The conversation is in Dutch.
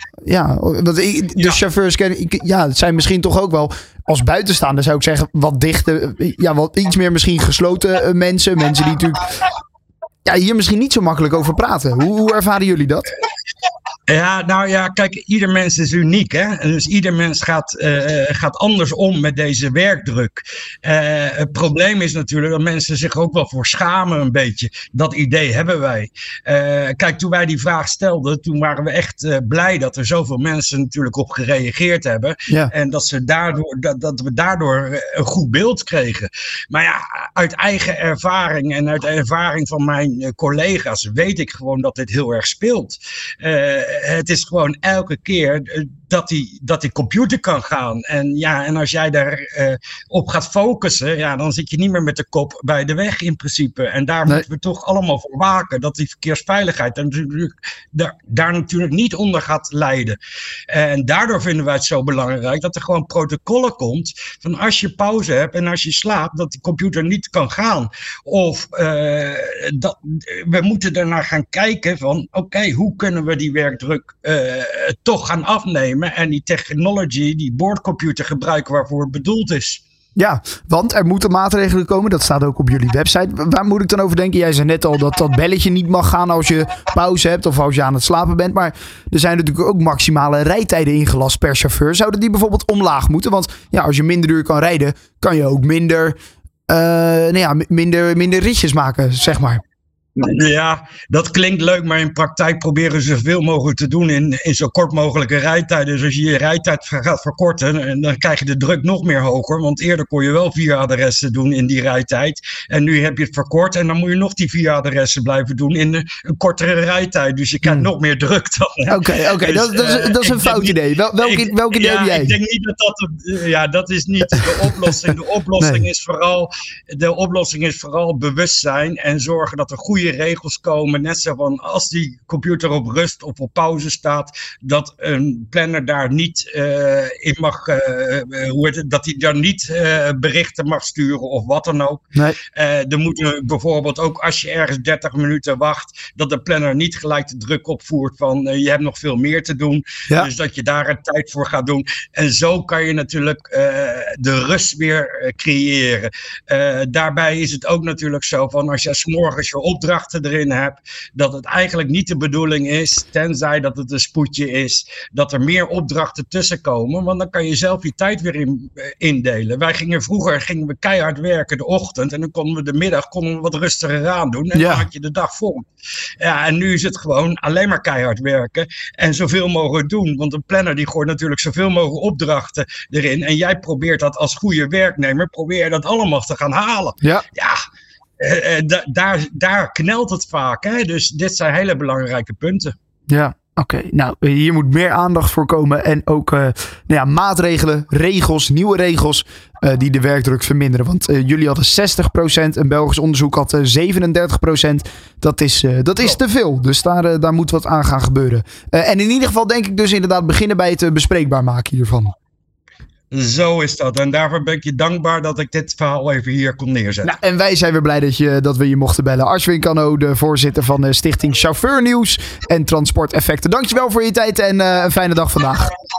Ja, want de ja. chauffeurs ja, het zijn misschien toch ook wel als buitenstaander zou ik zeggen wat dichte, ja, wat iets meer misschien gesloten mensen, mensen die natuurlijk ja, hier misschien niet zo makkelijk over praten. Hoe, hoe ervaren jullie dat? Ja, nou ja, kijk, ieder mens is uniek. Hè? Dus ieder mens gaat, uh, gaat anders om met deze werkdruk. Uh, het probleem is natuurlijk dat mensen zich ook wel voor schamen een beetje. Dat idee hebben wij. Uh, kijk, toen wij die vraag stelden, toen waren we echt blij dat er zoveel mensen natuurlijk op gereageerd hebben. Ja. En dat, ze daardoor, dat, dat we daardoor een goed beeld kregen. Maar ja, uit eigen ervaring en uit de ervaring van mijn collega's weet ik gewoon dat dit heel erg speelt het is gewoon elke keer dat die, dat die computer kan gaan. En ja, en als jij daarop uh, op gaat focussen, ja, dan zit je niet meer met de kop bij de weg in principe. En daar moeten we toch allemaal voor waken, dat die verkeersveiligheid natuurlijk, daar, daar natuurlijk niet onder gaat leiden. En daardoor vinden wij het zo belangrijk dat er gewoon protocollen komt van als je pauze hebt en als je slaapt, dat die computer niet kan gaan. Of uh, dat, we moeten ernaar gaan kijken van oké, hoe kunnen we die werkdruk uh, toch gaan afnemen en die technology, die boordcomputer gebruiken waarvoor het bedoeld is. Ja, want er moeten maatregelen komen. Dat staat ook op jullie website. Waar moet ik dan over denken? Jij zei net al dat dat belletje niet mag gaan als je pauze hebt of als je aan het slapen bent. Maar er zijn natuurlijk ook maximale rijtijden ingelast per chauffeur. Zouden die bijvoorbeeld omlaag moeten? Want ja, als je minder uur kan rijden, kan je ook minder, uh, nou ja, minder, minder ritjes maken, zeg maar. Ja, dat klinkt leuk, maar in praktijk proberen ze zoveel mogelijk te doen in, in zo kort mogelijke rijtijd. Dus als je je rijtijd gaat verkorten, dan krijg je de druk nog meer hoger. Want eerder kon je wel vier adressen doen in die rijtijd. En nu heb je het verkort en dan moet je nog die vier adressen blijven doen in een kortere rijtijd. Dus je krijgt hmm. nog meer druk dan. Oké, oké, dus, dat, dat, is, dat is een fout idee. Wel, welk, ik, welk idee ja, heb jij? Ik denk niet dat dat, ja, dat is niet de oplossing. De oplossing, nee. is, vooral, de oplossing is vooral bewustzijn en zorgen dat er goede regels komen. Net zo van als die computer op rust of op pauze staat, dat een planner daar niet uh, in mag, uh, hoe het, dat hij daar niet uh, berichten mag sturen of wat dan ook. Nee. er moeten bijvoorbeeld ook als je ergens 30 minuten wacht, dat de planner niet gelijk de druk opvoert van je hebt nog veel meer te doen. Ja. Dus dat je daar een tijd voor gaat doen. En zo kan je natuurlijk de rust weer creëren. daarbij is het ook natuurlijk zo van als je s'morgens je opdrachten erin hebt, dat het eigenlijk niet de bedoeling is, tenzij dat het een spoedje is, dat er meer opdrachten tussenkomen, want dan kan je zelf je tijd weer in, indelen. Wij gingen vroeger gingen we keihard werken de ochtend en dan konden we de middag konden we wat rustiger aan doen en Ja. dan had je de dag vol. Ja, en nu is het gewoon alleen maar keihard werken en zoveel mogelijk doen, want een planner die gooit natuurlijk zoveel mogelijk opdrachten erin en jij probeert dat als goede werknemer, probeer je dat allemaal te gaan halen. Ja. Ja, eh, eh, da- daar, daar knelt het vaak. Hè? Dus dit zijn hele belangrijke punten. Ja, oké. Nou, hier moet meer aandacht voor komen. En ook eh, nou ja, maatregelen, regels, nieuwe regels die de werkdruk verminderen. Want jullie hadden 60%, een Belgisch onderzoek had eh, 37%. Dat is, dat is te veel. Dus daar, daar moet wat aan gaan gebeuren. En in ieder geval denk ik dus inderdaad beginnen bij het bespreekbaar maken hiervan. Zo is dat. En daarvoor ben ik je dankbaar dat ik dit verhaal even hier kon neerzetten. Nou, en wij zijn weer blij dat, je, dat we je mochten bellen. Ashwin Kano, de voorzitter van de stichting Chauffeur Nieuws en Transport Effecten. Dankjewel voor je tijd en eh, een fijne dag vandaag.